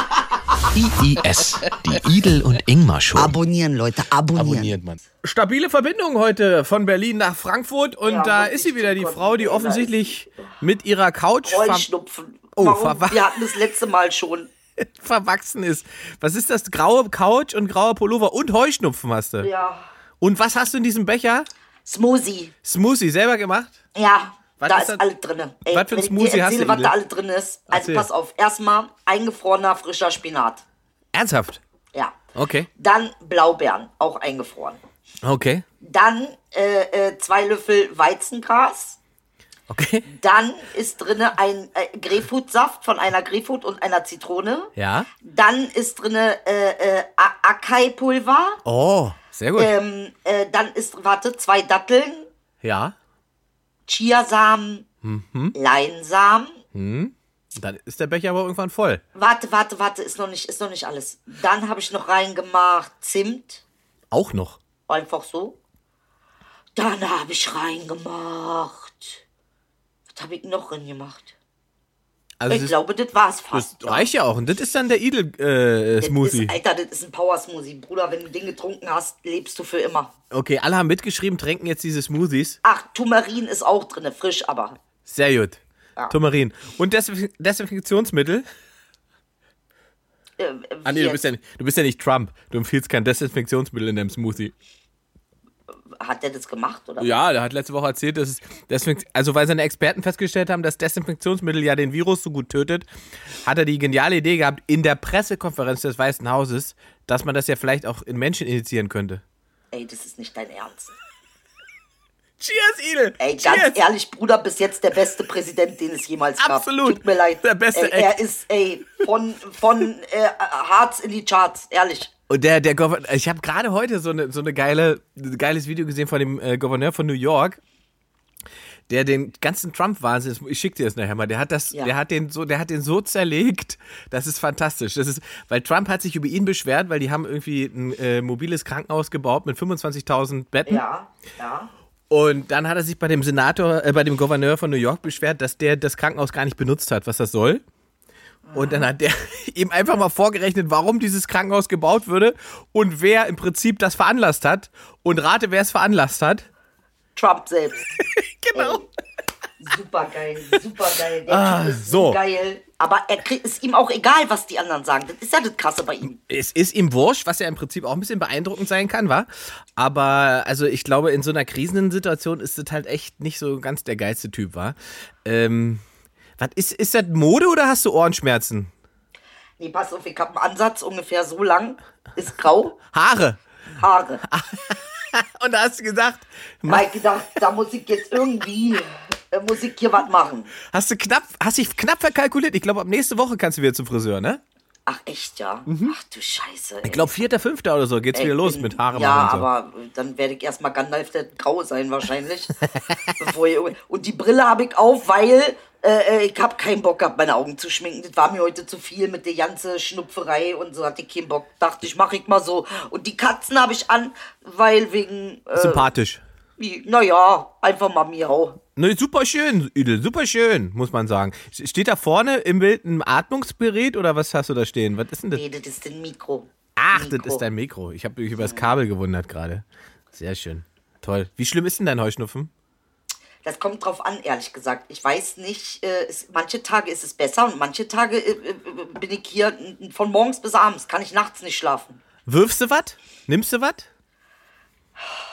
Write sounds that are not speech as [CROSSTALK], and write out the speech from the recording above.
IIS, die Idel und Ingmar Show. Abonnieren, Leute, abonnieren. abonniert man. Stabile Verbindung heute von Berlin nach Frankfurt und Ja, da wirklich, ist sie wieder, die Gott, Frau, die Alter. offensichtlich mit ihrer Couch ver Heuschnupfen. Oh, Warum? verwa- Wir hatten das letzte Mal schon. verwachsen ist. Was ist das? Graue Couch und grauer Pullover und Heuschnupfen hast du. Ja. Und was hast du in diesem Becher? Smoothie. Smoothie, selber gemacht? Ja. Was da ist ist, das- alles drin. Ey, Was für ein wenn ich dir Smoothie hast du, erzähle, was Edle? da alles drin ist. Also Erzähl. pass auf. Erstmal eingefrorener frischer Spinat. Ernsthaft? Ja. Okay. Dann Blaubeeren, auch eingefroren. Okay. Dann äh, äh, zwei Löffel Weizengras. Okay. Dann ist drin ein äh, Grapefruitsaft von einer Grapefruit und einer Zitrone. Ja. Dann ist drin äh, äh, A- Acai-Pulver. Oh, sehr gut. Ähm, äh, dann ist, warte, zwei Datteln, ja. Chiasamen, Mhm. Leinsamen. Dann ist der Becher aber irgendwann voll. Warte, warte, warte, ist noch nicht, ist noch nicht alles. Dann habe ich noch reingemacht Zimt, Auch noch. einfach so. Dann habe ich reingemacht. Was habe ich noch drin gemacht? Also ich das, glaube, das war's das fast. ja. reicht ja auch. Und das ist dann der Idel-Smoothie. Äh, Das Smoothie. ist, Alter, das ist ein Power-Smoothie. Bruder, wenn du den getrunken hast, lebst du für immer. okay, alle haben mitgeschrieben, trinken jetzt diese Smoothies. Ach, Tumerin ist auch drin, frisch aber. Sehr gut. Ja. Turmarin. Und Desinf Desinfektionsmittel? Äh, äh, Ah, nee, hier du bist, ja nicht, du bist ja nicht Trump. Du empfiehlst kein Desinfektionsmittel in deinem Smoothie. Hat der das gemacht, oder? Ja, der hat letzte Woche erzählt, dass es Desinfekt also weil seine Experten festgestellt haben, dass Desinfektionsmittel ja den Virus so gut tötet, hat er die geniale Idee gehabt in der Pressekonferenz des Weißen Hauses, dass man das ja vielleicht auch in Menschen initiieren könnte. Ey, das ist nicht dein Ernst. Cheers, Idel! Ey, ganz Cheers! ehrlich, Bruder, bis jetzt der beste Präsident, den es jemals gab. Absolut. Tut mir leid. Der beste, ey, echt. Er ist, ey, von, von äh, Harz in die Charts, ehrlich. Und der, der Gouverneur, ich habe gerade heute so eine so eine geile geiles Video gesehen von dem äh, Gouverneur von New York, der den ganzen Trump Wahnsinn, ich schick dir das nachher mal, der hat das Ja. der hat den so der hat den so zerlegt, das ist fantastisch. Das ist weil Trump hat sich über ihn beschwert, weil die haben irgendwie ein äh, mobiles Krankenhaus gebaut mit 25.000 Betten Ja, ja. und dann hat er sich bei dem Senator äh, bei dem Gouverneur von New York beschwert, dass der das Krankenhaus gar nicht benutzt hat, was das soll. Und dann hat der [LAUGHS] ihm einfach mal vorgerechnet, warum dieses Krankenhaus gebaut würde und wer im Prinzip das veranlasst hat. Und rate, wer es veranlasst hat. Trump selbst. [LAUGHS] Genau. Supergeil, supergeil. Der Ah, Typ ist so. so geil. Aber er kriegt, ist ihm auch egal, was die anderen sagen. Das ist ja das Krasse bei ihm. Es ist ihm wurscht, was ja im Prinzip auch ein bisschen beeindruckend sein kann, war. Aber also ich glaube, in so einer krisenden Situation ist das halt echt nicht so ganz der geilste Typ, war. Ähm, was ist, ist das Mode oder hast du Ohrenschmerzen? Nee, pass auf, ich hab einen Ansatz, ungefähr so lang. Ist grau, Haare. Haare. Und da hast du gesagt, Da hab ich gedacht, da muss ich jetzt irgendwie, äh, muss ich hier was machen. Hast du knapp, hast dich knapp verkalkuliert. Ich glaube, ab nächste Woche kannst du wieder zum Friseur, ne? Ach, echt, ja? Ach du Scheiße. Ey. Mhm. Ich glaube, vierter, fünfter oder so geht's wieder Ey, los bin- mit Haare Ja, machen. und so. aber dann werde ich erstmal Gandalf der Graue sein wahrscheinlich. [LAUGHS] bevor ich, und die Brille habe ich auf, weil äh, äh, ich habe keinen Bock gehabt, meine Augen zu schminken. Das war mir heute zu viel mit der ganzen Schnupferei und so hatte ich keinen Bock. Dachte ich, mache ich mal so. Und die Katzen habe ich an, weil wegen, äh, Sympathisch. wie, naja, einfach mal miau. Ne, super schön, Idel, super schön, muss man sagen. S- Steht da vorne im Bild ein Atmungsgerät oder was hast du da stehen? Was ist denn das? Nee, das ist ein Mikro. Ach, Mikro. das ist dein Mikro. Ich habe mich über das Kabel gewundert gerade. Sehr schön. Toll. Wie schlimm ist denn dein Heuschnupfen? Das kommt drauf an, ehrlich gesagt. Ich weiß nicht, äh, es, manche Tage ist es besser und manche Tage äh, äh, äh, bin ich hier n- von morgens bis abends, kann ich nachts nicht schlafen. Wirfst du was? Nimmst du was?